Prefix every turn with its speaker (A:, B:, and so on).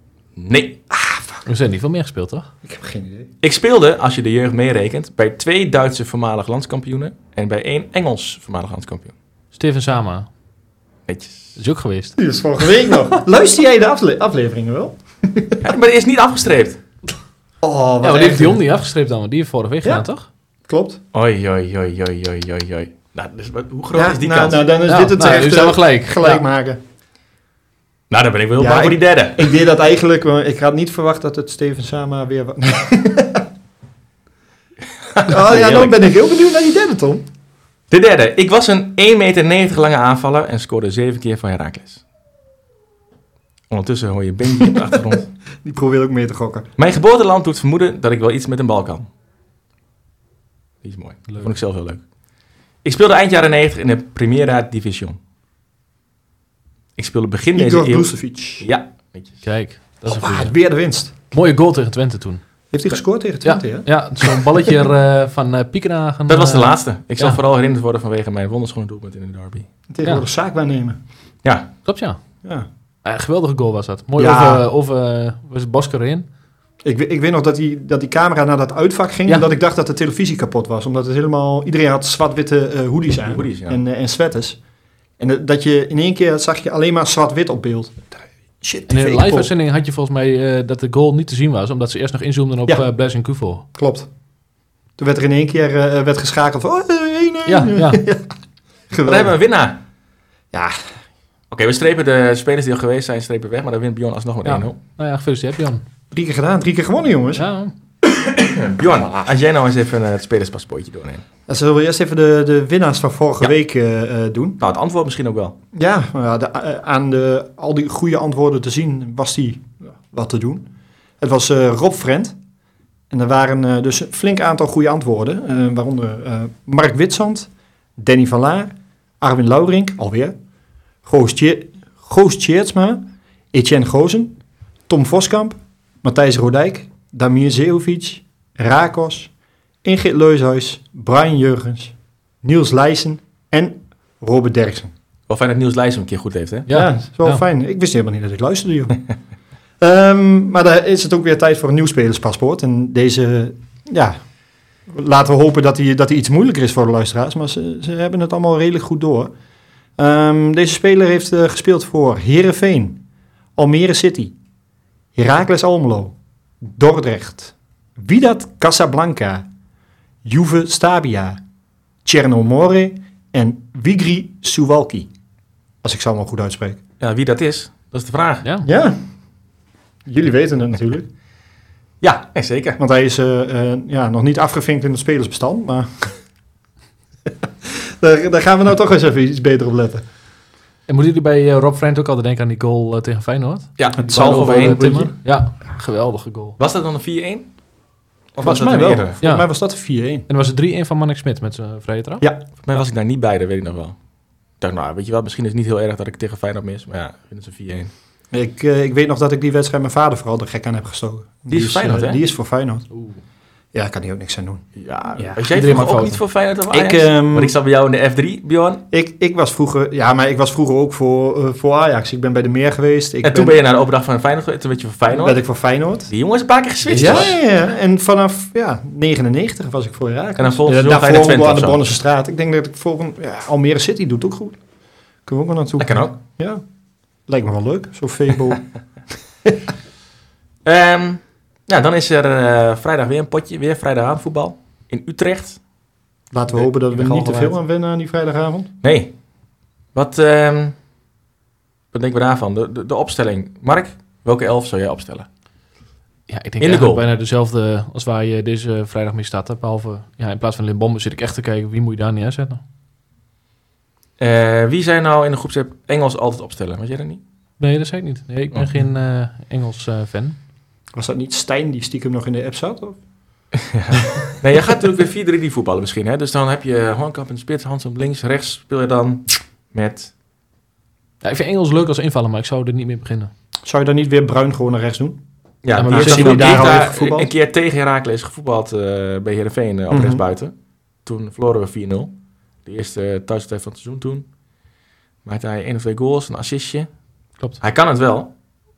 A: Nee.
B: We zijn niet veel meer gespeeld, toch?
C: Ik heb geen idee.
A: Ik speelde, als je de jeugd meerekent, bij twee Duitse voormalig landskampioenen en bij één Engels voormalig landskampioen.
B: Steven Sama.
A: Netjes.
B: Dat is ook geweest.
C: Die is vorige week nog. Luister jij de afle- afleveringen wel?
A: Ja, maar die is niet afgestreept.
C: Oh,
B: Ja, maar die heeft Dion niet afgestreept dan. want Die heeft vorige week
C: Ja.
B: gedaan, toch?
C: Klopt.
A: Oi, oi, oi, oi, oi, oi, oi. Nou, dus, wat- hoe groot
C: Ja,
A: is die
C: nou,
A: kans?
C: nou, dan is
B: Ja,
C: dit het
B: nou,
C: echt,
B: nu zijn we gelijk.
C: gelijk
B: Ja.
C: maken.
A: nou, dan ben ik wel
C: Ja,
A: bang voor die derde.
C: Ik deed dat eigenlijk, ik had niet verwacht dat het Steven Sama weer... oh ja, dan ben ik heel benieuwd naar die derde, Tom.
A: De derde. Ik was een 1,90 meter lange aanvaller en scoorde zeven keer voor Heracles. Ondertussen hoor je Benji op de achtergrond.
C: Die probeert ook mee te gokken.
A: Mijn geboorteland doet vermoeden dat ik wel iets met een bal kan. Die is mooi.
B: Leuk.
A: vond ik zelf heel leuk. Ik speelde eind jaren 90 in de Primera Division. Ik speelde begin deze
C: Igor
A: eeuw...
C: Brucevic.
A: Ja, netjes.
B: Kijk, dat is een
C: Ah,
B: goeie.
C: weer de winst.
B: Mooie goal tegen Twente toen.
C: Heeft hij gescoord tegen
B: Ja,
C: Twente, ja?
B: ja zo'n balletje er, eh, van eh Piekenhagen.
A: Dat was de
B: eh,
A: laatste. Ik zal vooral herinnerd worden vanwege mijn wonderschone doelpunt in de derby.
C: Tegenwoordig zaak waarnemen.
A: Ja,
B: Klopt, ja.
C: Ja.
B: Geweldige goal was dat. Mooi
C: Ja.
B: over, over was Bosker in.
C: Ik, ik weet nog dat die, dat die camera naar dat uitvak ging...
B: Ja.
C: en dat ik dacht dat de televisie kapot was. Omdat het helemaal... Iedereen had zwart-witte eh, hoodies aan.
A: Hoodies, ja.
C: En, en sweaters. En dat je in één keer zag je alleen maar zwart-wit op beeld. Shit,
B: En in de live-uitzending had je volgens mij eh, dat de goal niet te zien was, omdat ze eerst nog inzoomden op
C: Ja.
B: ja. Blaise en Kufo.
C: Klopt. Toen werd er in één keer eh, werd geschakeld van... Oh, eh, 1-1.
B: Ja, ja.
A: dan
C: Geweldig.
A: hebben we een winnaar.
C: Ja,
A: Oké, we strepen de spelers die al geweest zijn, strepen weg. Maar dan wint Bjorn alsnog met
B: Ja.
A: 1-0.
B: Nou ja, gefeliciteerd Jan.
C: drie keer gedaan, drie keer gewonnen, jongens.
B: Ja,
A: Bjorn, als jij nou eens even het spelerspaspoortje doorneemt.
C: Dan zullen we eerst even de, de winnaars van vorige
A: Ja.
C: week eh, eh, doen.
A: Nou, het antwoord misschien ook wel.
C: Ja, maar ja, de, eh, aan de, al die goede antwoorden te zien was die wat te doen. Het was eh, Rob Frent. En er waren dus een flink aantal goede antwoorden. eh, waaronder eh, Mark Witsand, Danny van Laar, Arwin Laurink, alweer. Goos Tjeertsma, Etienne Gozen, Tom Voskamp, Matthijs Rodijk, Damir Zeovic, Rakos, Ingrid Leushuis, Brian Jurgens, Niels Leijsen en Robert Derksen.
A: Wel fijn dat Niels Leijs hem een keer goed heeft, hè?
C: Ja, dat is wel
B: Ja.
C: fijn. Ik wist helemaal niet dat ik luisterde, joh. Ehm, maar daar is het ook weer tijd voor een nieuw spelerspaspoort. En deze, ja, laten we hopen dat hij dat die iets moeilijker is voor de luisteraars. Maar ze, ze hebben het allemaal redelijk goed door. Ehm, deze speler heeft eh, gespeeld voor Herenveen, Almere City, Heracles Almelo, Dordrecht, Wydad Casablanca, Juve Stabia, Chernomore en Wigri Suwalki. Als ik ze allemaal goed uitspreek.
A: Ja, wie dat is, dat is de vraag.
B: Ja.
C: Ja, jullie weten het natuurlijk.
A: Ja, nee, zeker.
C: Want hij is eh, eh, ja, nog niet afgevinkt in het spelersbestand, maar daar, daar gaan we nou toch eens even iets beter op letten.
B: En moeten jullie bij eh, Rob Friend ook altijd denken aan die goal eh, tegen Feyenoord?
A: Ja,
C: Het zal
A: overheen.
C: een puntje.
B: Ja, geweldige goal.
A: Was dat dan een 4-1? Of dat
C: mij
A: een
C: wel.
A: eerder?
C: Volgens
B: Ja.
C: mij was dat een 4-1.
B: En dan was het 3-1 van Manik Smit met zijn vrije trap.
C: Ja,
A: Volgens mij was ik daar niet bij, dat weet ik nog wel. Ik dacht, nou, weet je wat, misschien is het niet heel erg dat ik tegen Feyenoord mis. Maar ja, ik vind het een 4-1.
C: ik, eh, ik weet nog dat ik die wedstrijd mijn vader vooral de gek aan heb gestoken.
A: Die is Feyenoord,
C: eh,
A: hè?
C: Die is voor Feyenoord.
B: Oeh.
C: Ja, daar kan hij ook niks aan doen.
A: Ja,
C: Ja,
A: was jij
B: iedereen
A: ook
B: fouten.
A: niet voor Feyenoord of
C: Ik,
A: Ajax?
C: ehm,
A: Want ik zat bij jou in de F3, Bjorn.
C: Ik, ik was vroeger, ja, maar ik was vroeger ook voor, eh, voor Ajax. Ik ben bij de Meer geweest. Ik
A: en toen ben je naar de open dag van Feyenoord geweest. Toen werd je voor Feyenoord.
C: werd ik voor Feyenoord.
A: Die jongen is een paar keer geswitcht.
C: Ja, ja, ja, en vanaf ja, 99 was ik voor Herakles.
A: En dan volgend
C: Ja, daarvoor
A: naar Twente
C: aan de
A: zo.
C: Bonnense straat. Ik denk dat ik volgend... Ja, Almere City doet ook goed. Kunnen we ook wel naartoe.
A: Dat kan ook.
C: Ja, lijkt me wel leuk. Zo'n Febo.
A: Ehm, ja, dan is er eh, vrijdag weer een potje. Weer vrijdagavond voetbal. In Utrecht.
C: Laten we hopen dat we niet te veel aan wennen aan die vrijdagavond.
A: Nee. Wat, ehm, wat denken we daarvan? De, de, de opstelling. Mark, welke elf zou jij opstellen?
B: Ja, ik denk
A: de goal.
B: bijna dezelfde als waar je deze vrijdag mee staat. Behalve, ja, in plaats van Limbombe zit ik echt te kijken wie moet je daar neerzetten.
A: Eh, wie zijn nou in de groepsapp Engels altijd opstellen? Was jij dat niet?
B: Nee, dat zei ik niet. Nee, ik ben
A: Oh.
B: geen eh, Engels eh, fan.
C: Was dat niet Stijn die stiekem nog in de app zat? Of?
A: Nee, jij gaat natuurlijk weer 4-3-3 voetballen misschien. Hè? Dus dan heb je Hornkamp in de spits, Hans op links. Rechts speel je dan met...
B: Ja, ik vind Engels leuk als invallen, maar ik zou er niet mee beginnen.
C: Zou je dan niet weer Bruin gewoon naar rechts doen?
A: Ja,
B: maar zien
C: we
A: die
C: daar al even gevoetbald?
A: een keer tegen Heracles gevoetbald eh, bij Heerenveen eh, op
C: Mhm.
A: rechtsbuiten. Toen verloren we 4-0. De eerste uh, thuiswedstrijd van het seizoen toen. Maakte hij één of twee goals, een assistje.
B: Klopt.
A: Hij kan het wel.